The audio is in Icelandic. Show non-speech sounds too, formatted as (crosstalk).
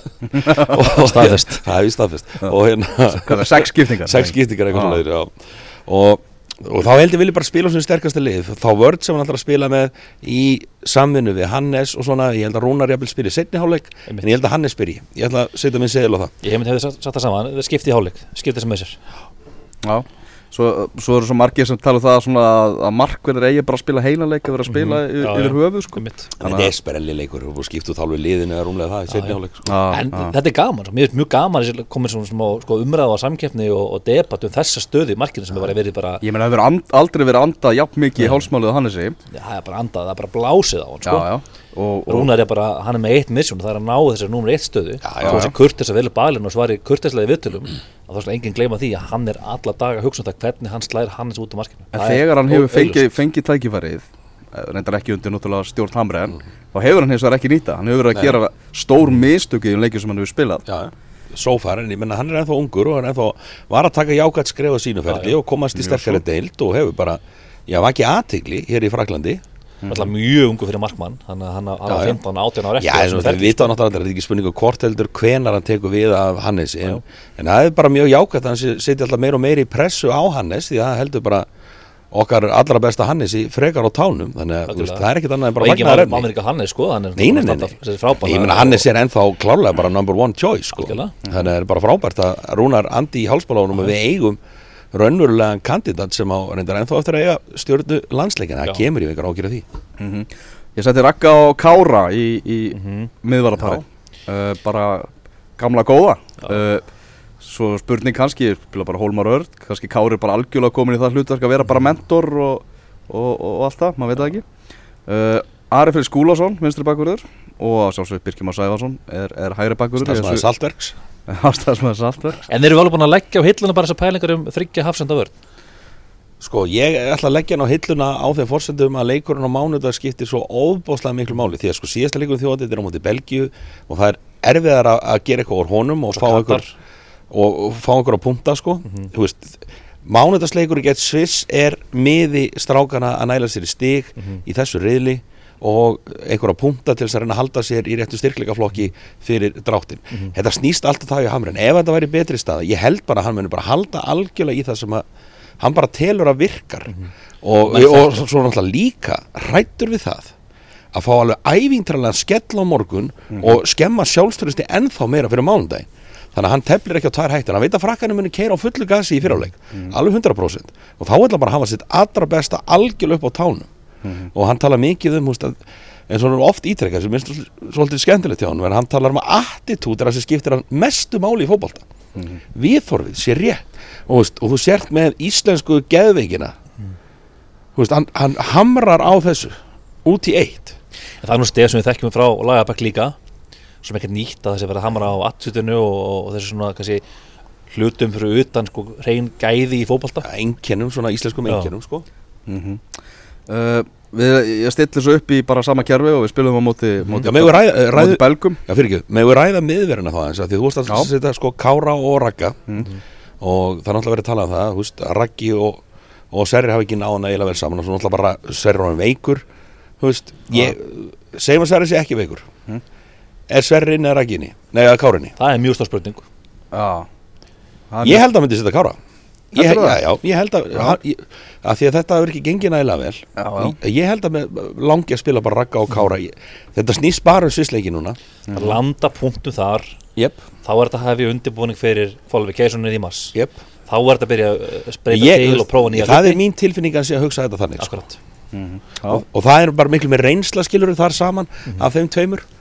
(laughs) og Staðfest. það víst staðfest. Og hérna Hvað er sex skiptingar? sex skiptingar eitthvað og, og þá held ég vilja bara spila á svona sterkasta lið. Þá vörd sem hann að spila með í samvinnu við Hannes og svona ég held að Rúnar jafnvel spila í setni hálfleik Einmitt. en ég held að Hannes í. Ég ætla að setja minn segil á það. Ég hef myndi hefði sagt sagt það saman, það skipti í hálfleik skipti sem með sér Já, svo, svo eru svo margir sem tala um það svona að, að markverðir eigi bara að spila heilanleik að vera að spila yfir, Já, yfir já. höfuð sko. Einmitt. en þetta er sprellileikur og skiptu þá við liðinu eða rúmlega það í setni já. hálfleik sko. En já. þetta er gaman, mér finnst mjög gaman að komin svona smá sko, umræða á samkeppni og, og debatt um þessa stöðu í markinu sem er bara verið bara Ég meina það hefur aldrei verið andað jafn mikið í hálsmálið á Hannesi Já, það er bara andað, það er bara blásið á hann sko. Og, og, Rúnar er bara, hann er með eitt mission það er að ná þessari númer eitt stöðu. Já, þessi kurtis að velja balinn og svari kurtislega í viðtölum. Að þá skal enginn gleyma því að hann er alla daga að hugsa um það hvernig hann slæðir Hannes út á markinu. En Það þegar hann hefur fengið, fengið tækifærið eh, reyndar ekki undir náttúrulega stjórn Hamren Mhm. þá hefur hann hins vegar ekki nýta hann hefur verið að Nei. gera stór mistöki í leikjum sem hann hefur spilað. Já, so far, en ég menna hann er ennþá ungur og hann er ennþá var að taka jákvæmt skref á sínu ferli Já, já. og komast í sterkari deild og hefur bara, já, var ekki aðtigli hér í Fraklandi alltaf mjög ungu fyrir markmann hann, hann, hann já. 15, 18 ára það vita á náttúrulega, þetta er ekki spurningu hvort heldur hvenar hann tekur við af Hannes en, en það er bara mjög jákvæmt að hann setja alltaf meira og meira í pressu á Hannes því að það heldur bara okkar allra besta Hannes í frekar á tánum þannig að það er ekkert annað en og bara engin magnaðar maður efni ekki Hannes sko er Nei, nei, nei, Hannes er ennþá klárlega bara number one choice sko. Þannig að það er bara frábært að Rúnar andi í hálsbálónum og við eigum raunverulegan kandidat sem á reyndar ennþá eftir að eiga stjórnu landsleikin það kemur í einhver ágjur af því. Ég setti Ragga og Kára í, í Mhm. miðvarapari uh, bara gamla góða. Uh, svo spurning kannski spila bara Hólmar Örd, kannski Kári er bara algjörlega komin í það hlutverk að vera bara mentor og, og, og, allt það, maður veit það ekki. Uh, Ari Freyr Skúlason, vinstri bakverður og sjálfsveit Birkjum Sæfarsson er, er hægri bakverður Stafsmaður Saltverks Ástæðsmaður Saltverk en þeir eru alveg búin að leggja á hilluna bara þessar pælingar um þryggja hafsenda vörn? Sko, ég ætla að leggja hann á hilluna á þeim fórsendum að leikurinn á mánudag skiptir svo óbáslega miklu máli. Því að sko síðasta leikurinn þjóðið er á móti Belgíu og það er erfiðar að, að gera eitthvað úr honum og fá einhver og, og fá einhver að punta sko. Þú veist, mánudagsleikur gett Sviss er miði strákana að næla sér í stig í þessu riðli og einhver að punta til þess að reyna að halda sér í réttu styrkleikaflokki fyrir dráttin. Þetta snýst alltaf það í hamrin. Ef þetta væri betri staða, ég held bara að hann muni bara halda algjörlega í það sem að hann bara telur að virkar. Og, Menn og, þekkja. svo náttúrulega líka rættur við það að fá alveg ævingtralega skell á morgun og skemma sjálfstörðusti ennþá meira fyrir mánudaginn. Þannig að hann teflir ekki á tvær hættir. Hann veit að frakkanum muni keira á fullu gasi í fyrirleik alveg 100% og þá ætla bara að hafa sitt allra besta algjörlega upp á tánum og hann tala mikið um að, eins og hann er oft ítrekkað sem minnst svolítið skemmtilegt hjá hann en hann talar um að attitút er það sem skiptir hann mestu máli í fótbolta. Viðþorfið sé rétt. Og, veist, og þú sért með íslensku geðveikina. Þú veist, hann, hann hamrar á þessu út í eitt. En það er nú stef sem við þekkjum frá Lagabæk líka sem ekkert nýtt að þessi verið að hamra á attutinu og, og þessi svona kannski hlutum fyrir utan sko reyn gæði í fótbolta. Einkennum, svona íslenskum Já. einkennum sko. Uh, við, Ég stilli svo upp í bara sama kerfi og við spilum á móti, móti, Já, megum við ræða, móti ræða, belgum. Já, fyrir ekki, við ræða miðverðina þá eins að því þú veist að Já. setja sko Kára og Ragga. Mhm. og það er náttúrulega verið að tala um það, veist, Raggi og, og Serri hafa ekki náðan eiginlega vel saman. Og svo náttúrulega bara Serri er hann veikur veist, ég, segjum að Serri sé ekki veikur. Mhm. er Serri inn eða Ragginni, nei, eða Kárinni Það er mjög stór spurning. Já. Það er Ég held að myndi setja Kára Ég, já, já, ég held að, að, að því að þetta hefur ekki gengið nægilega vel. Já, já. Ég, held að með, langi að spila bara Ragga og Kára. Ég, Þetta snýst bara um svisleiki núna. Að landa punktum þar Jep, þá er þetta að hefja undirbúning fyrir qualificationið í mars. Jep. Þá er þetta að byrja að spreita ég, til og prófa nýja Það er mín tilfinning að sé að hugsa þetta þannig sko. Akkurat. Já. og, og það er bara miklu með reynsla skilur þar saman Mhm. af þeim tveimur